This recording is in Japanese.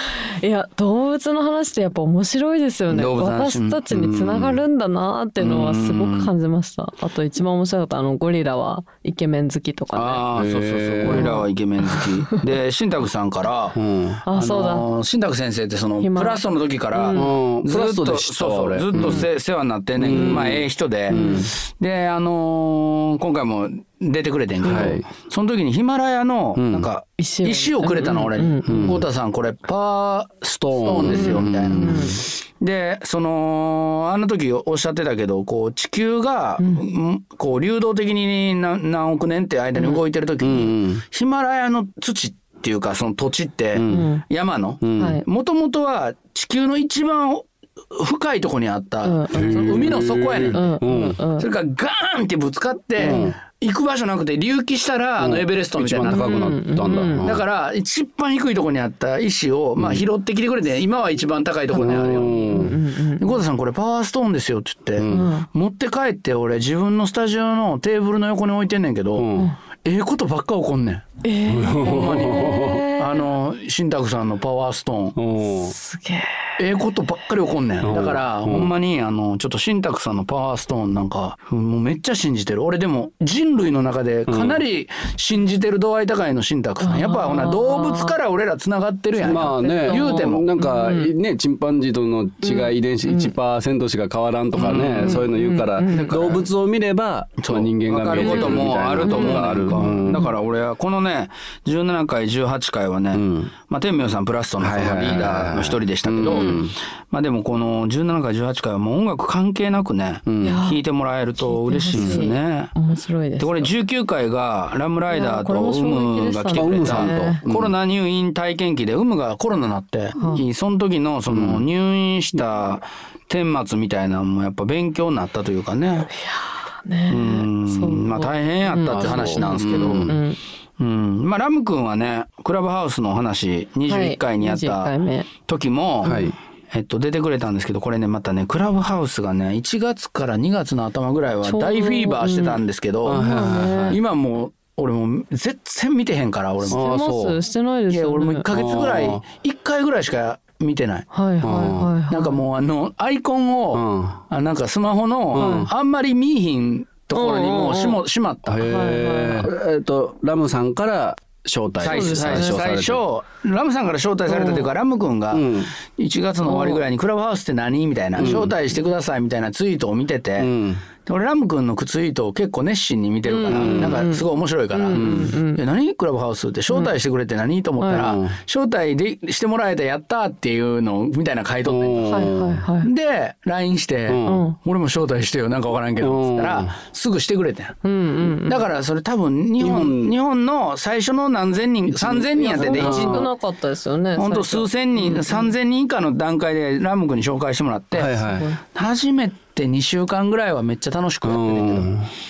いや動物の話ってやっぱ面白いですよね動物の話私たちにつながるんだなーっていうのはすごく感じましたあと一番面白かったあのゴリラはイケメン好きとかねああそうそうそうへー俺らはイケメン好 きで新宅さんから、うんあそうだのー新宅先生ってその暇プラストの時から、うんずプラっストとで知ったわそう俺そうずっとせ、世話になってんねんまあええ人で、であのー今回も出てくれてんけど、はいその時にヒマラヤのなんか石を石をくれたの俺に「う太田さんこれパーストーンですよ」みたいな。でそのあの時おっしゃってたけどこう地球が、んこう流動的に何何億年って間に動いてる時に、ヒマラヤの土っていうかその土地って、ん山の。はいもともとは地球の一番深いとこにあった、うんその海の底やねん、うんうんうんそれからガーンってぶつかって、行く場所なくて隆起したらあのエベレストみ一たいに番なった、高くなったんだ、うんだから一番低いとこにあった石を、まあ、拾ってきてくれて今は一番高いとこにあるよ。でゴータさんこれパワーストーンですよって言って、持って帰って俺自分のスタジオのテーブルの横に置いてんねんけど、ええことばっか起こんねん。ほんまにあの新宅さんのパワーストーンおーすげえええことばっかり起こんねんだからほんまにあのちょっと新宅さんのパワーストーンなんかもうめっちゃ信じてる俺でも人類の中でかなり信じてる度合い高いの新宅さんやっぱほな動物から俺らつながってるやんまあね言うてもなんかねチンパンジーとの違い遺伝子1%しか変わらんとかねそういうの言うから動物を見ればまあ人間わがか見えるてことくるみたいもなあると思うのがあるうんだから俺はこのね17回18回はね、まあ、天明さんプラストのそのリはいはいはいはいーダーの一人でしたけど、まあ、でもこの17回18回はもう音楽関係なくね聴、聞いてもらえると嬉しいですね。面白いですでこれ19回がラムライダーとウムが来てくいやこれれも衝撃でしたねあウムたさんとコロナ入院体験記でウムがコロナになって、その時のその入院した顛末みたいなのもやっぱ勉強になったというかね、ねうそうんまあ大変やったって話なんですけど、うんまあラム君はねクラブハウスの話は21い回にやっ21た回目時も、はいえっと、出てくれたんですけど、これね、またね、クラブハウスがね、1月から2月の頭ぐらいはちょうど大フィーバーしてたんですけど、うんはい今もう、俺もう全然見てへんから、俺も。してあそまうすしてないでいすよ、や、ね。俺も1ヶ月ぐらい、あー1回ぐらいしか見てない。はいはいはい、はい。なんかもう、あの、アイコンを、うんあなんかスマホの、あんまり見えひんところにもうしも、しまった。へええっとラムさんから招待最初、最最初、初さ最れて初、ラムさんから招待されたというか、ラム君が、うん1月の終わりぐらいに「クラブハウスって何?」みたいな「招待してください」みたいなツイートを見てて、んで俺ラム君のツイートを結構熱心に見てるから、なんかすごい面白いから「いや何クラブハウス?」って招待してくれて何、と思ったら、うん招待でしてもらえたやったーっていうのをみたいな書いとってんはいはいはい。で LINE して、ん俺も招待してよなんかわからんけど」っつったら、うんすぐしてくれてん。うんうん。だからそれ多分日本日本の最初の何千人3千人やっててそんな一少なかったですよね。本当最数初千人、3,000人以下の段階でラム君に紹介してもらって、はいはい初めて2週間ぐらいはめっちゃ楽しくやってたけど、